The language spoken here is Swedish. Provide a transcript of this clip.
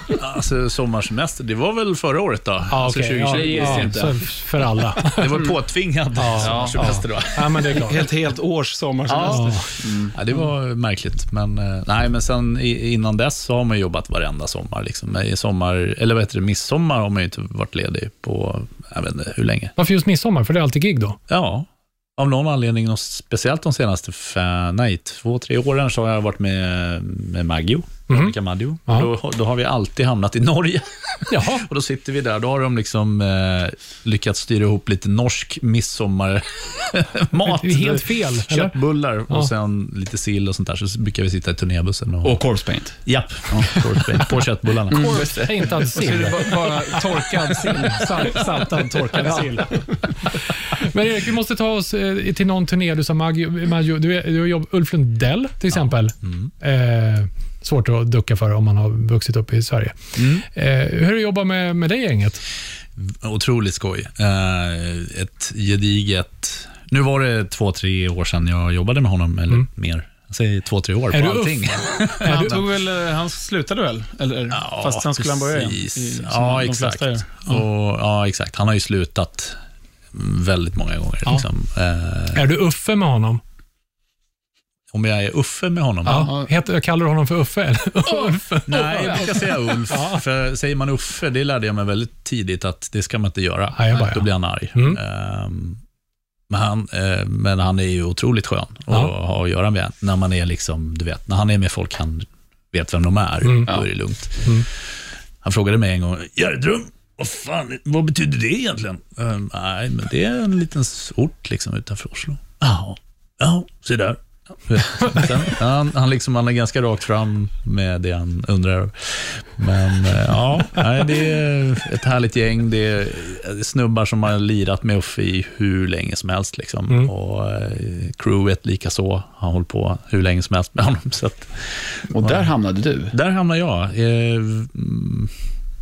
Alltså, sommarsemester, det var väl förra året då? Ja, alltså, okej. 2020. ja, ja, inte. så för alla. Det var påtvingat sommarsemester då. ja, men det är klart. helt, helt års sommarsemester. Ja. ja, det var märkligt. Men, eh, nej, men sen i- innan dess så har man jobbat varenda sommar. Liksom. Men I sommar, eller vad heter det, midsommar har man ju inte varit ledig på, jag vet inte hur länge. Varför just midsommar? För det är alltid gig då. Ja, av någon anledning, och speciellt de senaste fem, nej, två, tre åren så har jag varit med, med Maggio. Veronica Maggio. Mhm. Ja. Då, då har vi alltid hamnat i Norge. Jaha. Och då sitter vi där, då har de liksom eh, lyckats styra ihop lite norsk midsommarmat. Det är helt fel, eller? Köttbullar och Ja. sen lite sill och sånt där. Så brukar vi sitta i turnébussen och... Och Corpse Paint. Japp, korvspett på köttbullarna. Mm. Paintad sill. Bara torkad sill. Salt, saltad torkad sill. Men Erik, vi måste ta oss eh, till någon turné. Du sa Maggio, Maggio du, är- du har jobb, Ulf Lundell till exempel. Mm. Eh, svårt att ducka för om man har vuxit upp i Sverige. Mm. Eh, hur är det att jobba med, med det gänget? Otroligt skoj. Eh, ett gediget Nu var det två, tre år sedan jag jobbade med honom, eller mer. Säg två, tre år Mm. Är på du allting. Men han, tog väl, eh, han slutade väl? Eller, fast sen skulle han börja igen. precis. i- som ja, de exakt. flesta gör. Och, ja, exakt. Han har ju slutat väldigt många gånger. Liksom. Eh, Är du Uffe med honom? om jag är Uffe med honom? Ja. Heter, jag kallar du honom för Uffe? Eller? Ulf. Nej, jag brukar säga Ulf. För säger man Uffe, det lärde jag mig väldigt tidigt att det ska man inte göra. Ja, jag bara, ja. Då blir han arg. Mm. Ehm, men, han, eh, men han är ju otroligt skön att Ja. ha att göra med. När man är liksom, du vet, när han är med folk han vet vem de är, Mm. då är det lugnt. Mm. Han frågade mig en gång, Gärdrum, vad fan, vad betyder det egentligen? Ehm, nej, men det är en liten ort liksom utanför Oslo. Ja, ja, se där. Sen, han, han, liksom, han är ganska rakt fram med det han undrar över. Men eh, ja, nej, det är ett härligt gäng. Det är snubbar som har lirat med Uffe i hur länge som helst. Liksom. Mm. Och eh, crewet lika så. Han håller på hur länge som helst med honom. Så att, Och där hamnade du. där hamnar jag. Eh, mm,